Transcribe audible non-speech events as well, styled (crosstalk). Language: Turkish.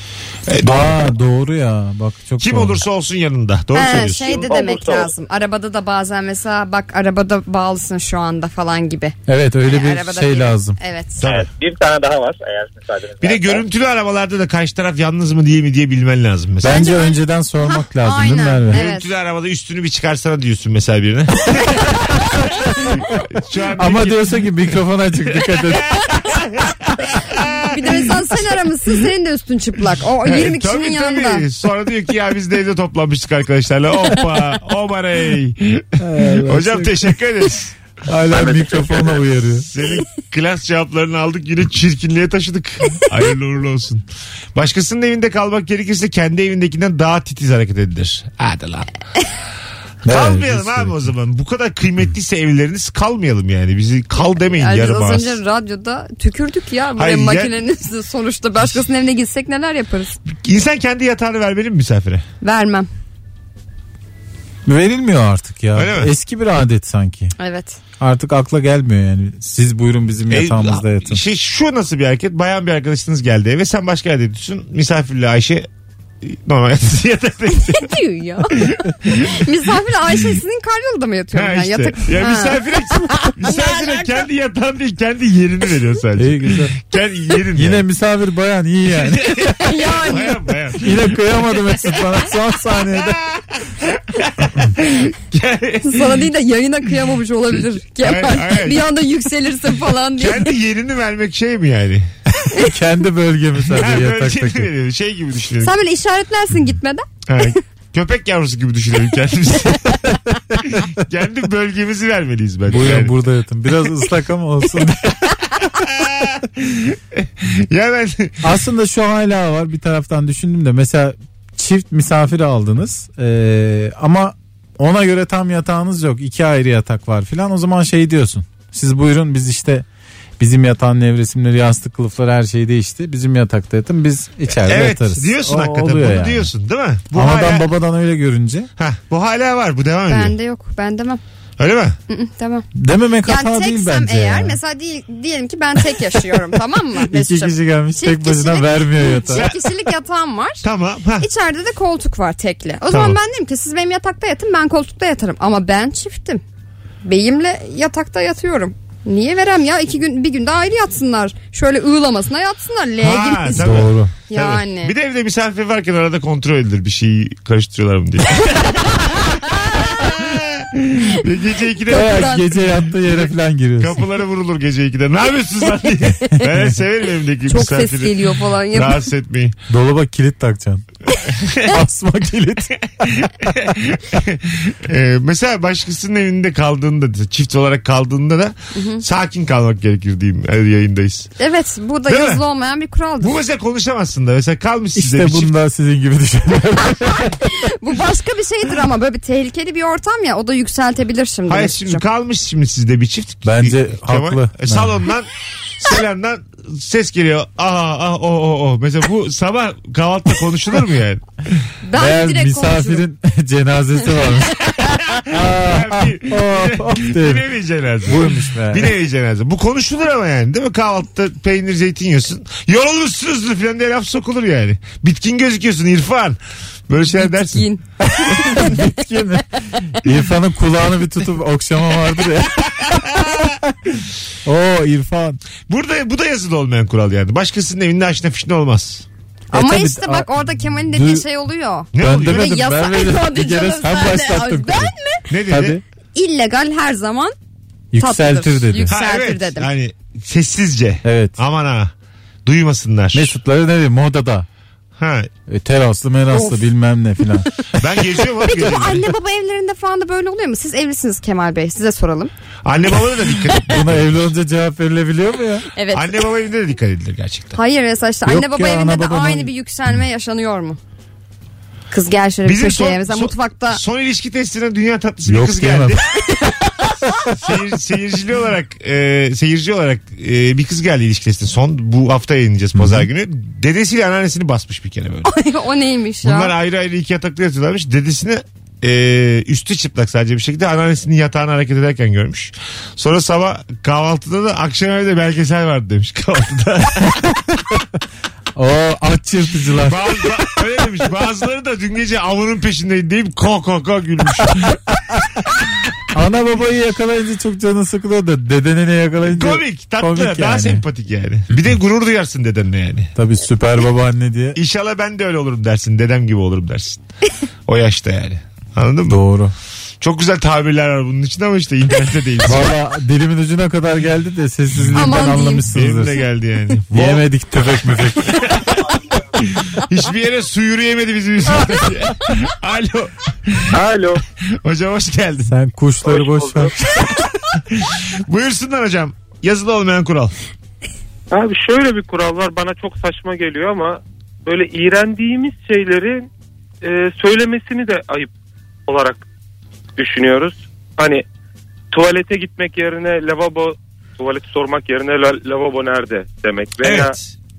Aa doğru ya. Bak çok Kim doğru. olursa olsun yanında. Doğru Ha, söylüyorsun. şey de demek lazım. Arabada da bazen mesela bak arabada bağlısın şu anda falan gibi. Evet öyle Yani bir arabada şey biri- lazım. Evet. Tabii. Evet, bir tane daha var eğer müsaadeniz Bir de varsa. görüntülü aramalarda da karşı taraf yalnız mı değil mi diye bilmen lazım mesela. Bence önceden sormak Hah, lazım değil mi aynen. Merve? Evet. Görüntülü arabada üstünü bir çıkarsana diyorsun mesela (laughs) birine. Şu an Ama diyorsa ki mikrofon açık dikkat (laughs) et. Bir de mesela sen aramışsın senin de üstün çıplak. (laughs) O 20 kişinin tabii, tabii. yanında. Sonra diyor ki ya biz de evde (laughs) toplanmıştık arkadaşlarla. Hoppa. Omarey. Hocam teşekkür ederiz. Hala mikrofonla uyarıyor. Senin klas cevaplarını aldık yine çirkinliğe taşıdık. Hayırlı uğurlu olsun. Başkasının evinde kalmak gerekirse kendi evindekinden daha titiz hareket edilir. Hadi lan. Kalmayalım abi o zaman. Bu kadar kıymetliyse evleriniz kalmayalım yani. Bizi kal demeyin Yani biz Şey, yarım az ağız. önce radyoda tükürdük ya. Buraya Hayır, ya- makinenin üstüne. sonuçta başkasının evine gitsek neler yaparız? İnsan kendi yatağını vermeli mi misafire? Vermem. Verilmiyor artık ya. Öyle mi? Eski bir adet sanki. Evet. Artık akla gelmiyor yani. Siz buyurun bizim yatağımızda E, yatın. Şey, şu nasıl bir hareket? Bayan bir arkadaşınız geldi eve sen başka yerde yatıyorsun. Misafirle Ayşe e, normal (laughs) yatakta yatıyor. Ne (laughs) diyor ya? Misafir Ayşe sizin karyolda mı yatıyor? Ha yani işte. yatak... Ya Ha. misafire, misafire kendi yatağın değil kendi yerini veriyor sadece. İyi (laughs) güzel. kendi yerin. Yine yani. misafir bayan iyi (laughs) yani. (laughs) yani. Bayan bayan. (laughs) Yine kıyamadı Mesut bana son (laughs) saniyede. Sana değil de yayına (laughs) kıyamamış olabilir. Kemal. Hayır, hayır. Bir anda yükselirsin falan diye. kendi yerini vermek şey mi yani? Kendi bölgemi Ha, sadece böyle şey, yataktaki. veriyor. şey gibi düşünelim. Sen böyle işaretlersin gitmeden. Ha, köpek yavrusu gibi düşünelim kendimizi. (laughs) kendi bölgemizi vermeliyiz bence. Buyurun yani. burada yatın. Biraz ıslak ama olsun. (laughs) Ya ben Aslında şu hala var bir taraftan düşündüm de mesela çift misafir aldınız Ee, ama ona göre tam yatağınız yok iki ayrı yatak var filan o zaman şey diyorsun siz buyurun biz işte bizim yatağın nevresimleri yastık kılıfları her şey değişti bizim yatakta yatın biz içeride evet yatarız. diyorsun O- hakikaten bunu oluyor yani. diyorsun değil mi? Bu Anadan hala, babadan öyle görünce Hah, bu hala var bu devam ediyor. Bende yok. Ben demem. Öyle mi? Hı hı, demem. dememek Yani hata değil teksem bence. eğer yani. mesela değil, diyelim ki ben tek yaşıyorum tamam mı? (laughs) İki Mesut'cum? kişi gelmiş Çift tek başına kişilik- vermiyor yatağı. (laughs) Çift kişilik yatağım var. Tamam. Hah. İçeride de koltuk var tekli. O Tamam. zaman ben dedim ki siz benim yatakta yatın ben koltukta yatarım. Ama ben çiftim. Beyimle yatakta yatıyorum. Niye verem ya iki gün bir gün de ayrı yatsınlar. Şöyle ığlamasına yatsınlar. L Ha, gibi. tabii. Doğru. Tabii. Yani. Bir de evde misafir varken arada kontrol edilir bir şeyi karıştırıyorlar (laughs) mı diye. Ve gece 2'de Bayağı gece yattığı yere filan giriyorsun. kapılara vurulur gece 2'de. Ne yapıyorsunuz lan (laughs) diye. Ben severim evdeki Çok misafiri. ses geliyor falan. Ya. Rahatsız (laughs) etmeyi. Dolaba kilit takacaksın. Asma kilit. Ee, mesela başkasının evinde kaldığında çift olarak kaldığında da sakin kalmak gerekir diyeyim. Her yayındayız. Evet bu da Değil mi? yazılı olmayan bir kuraldır. Bu (laughs) Bu, mesela konuşamazsın da. Mesela kalmış sizde İşte bir çift. bunda sizin gibi düşünüyorum. başka bir şeydir ama böyle bir tehlikeli bir ortam ya o da yükseltebilir şimdi. Hayır Mesut'cum. şimdi kalmış şimdi sizde bir çift. Bence haklı. E, salondan (laughs) selamdan ses geliyor. Aha ah o o o. Mesela bu sabah kahvaltıda konuşulur mu yani? ben Eğer direkt konuşurum. misafirin (laughs) cenazesi varmış. oh, yani (laughs) bir, Hop hop bir derim. nevi cenaze. Buymuş be. Bir nevi cenaze. Bu konuşulur ama yani değil mi? Kahvaltıda peynir zeytin yiyorsun. Yorulmuşsunuzdur falan diye laf sokulur yani. Bitkin gözüküyorsun İrfan. Böyle şeyler dersin. Giyin. Yine. İrfan'ın kulağını bir tutup okşama vardır ya. Oo İrfan. Burada bu da yazılı olmayan kural yani. Başkasının evinde aşna fişne olmaz. Ama tabii, işte bak a- orada Kemal'in dediği dü- şey oluyor. Ne ben oluyor? demedim Yasa- ben (laughs) verdim. Hadi Bir kere canım, sen sen de- başlattın. Ben konuyu. Ne dedi? Tabii. İllegal her zaman Yükseltir dedi. Yüksel- Ha, Misafir evet. dedim. Yani sessizce. Evet. Aman ha. Duymasınlar. Mesutları ne diyeyim modada. Ha. E, teraslı meraslı Of. bilmem ne filan. Ben (laughs) geziyorum oğlum Peki bu geceleri. anne baba evlerinde falan da böyle oluyor mu? Siz evlisiniz Kemal Bey size soralım. Anne babana da dikkat edin. Buna evli olunca cevap verilebiliyor mu ya? (laughs) Evet. Anne baba evinde de dikkat edilir gerçekten. Hayır mesela işte Yok anne baba ya, evinde ana de babanın- aynı bir yükselme yaşanıyor mu? Kız gel şöyle bir Bizim son- köşeye mesela son- mutfakta (laughs) Son ilişki testine dünya tatlısı bir Yok kız diyemem. geldi. (laughs) Seyir, seyircili olarak e, seyirci olarak e, bir kız geldi ilişki testine. Son bu hafta yayınlayacağız pazar günü. Dedesiyle anneannesini basmış bir (laughs) kere böyle. o neymiş ya? Bunlar ayrı ayrı iki yatakta yatıyorlarmış. Dedesini e, üstü çıplak sadece bir şekilde anneannesinin yatağını hareket ederken görmüş. Sonra sabah kahvaltıda da akşam evde belgesel vardı demiş (laughs) kahvaltıda. Oo aç çırpıcılar. Bazı, ba- öyle demiş. Bazıları da dün gece avının peşindeydi deyip ko ko ko gülmüş. Ana babayı yakalayınca çok canı sıkılıyor da dedeni ne yakalayınca. Komik, tatlı, komik daha yani. sempatik yani. Bir de gurur duyarsın dedenle yani. Tabii süper babaanne diye. İnşallah ben de öyle olurum dersin. Dedem gibi olurum (laughs) dersin. O yaşta yani. Anladın mı? Doğru. Çok güzel tabirler var bunun için ama işte internette (laughs) değil. Valla dilimin ucuna kadar geldi de sessizliğimden Aman diyeyim. Benim de anlamışsınızdır. geldi (laughs) yani. Yemedik (laughs) tüfek müfek. Hiçbir yere su yürüyemedi bizim yüzümüzden. (laughs) Alo. Alo. Hocam hoş geldin. Sen kuşları boş ver. Buyursunlar hocam. Yazılı olmayan kural. (laughs) Abi şöyle bir kural var bana çok saçma geliyor ama böyle iğrendiğimiz şeyleri e, söylemesini de ayıp olarak düşünüyoruz. Hani tuvalete gitmek yerine lavabo tuvaleti sormak yerine la- lavabo nerede demek veya Evet.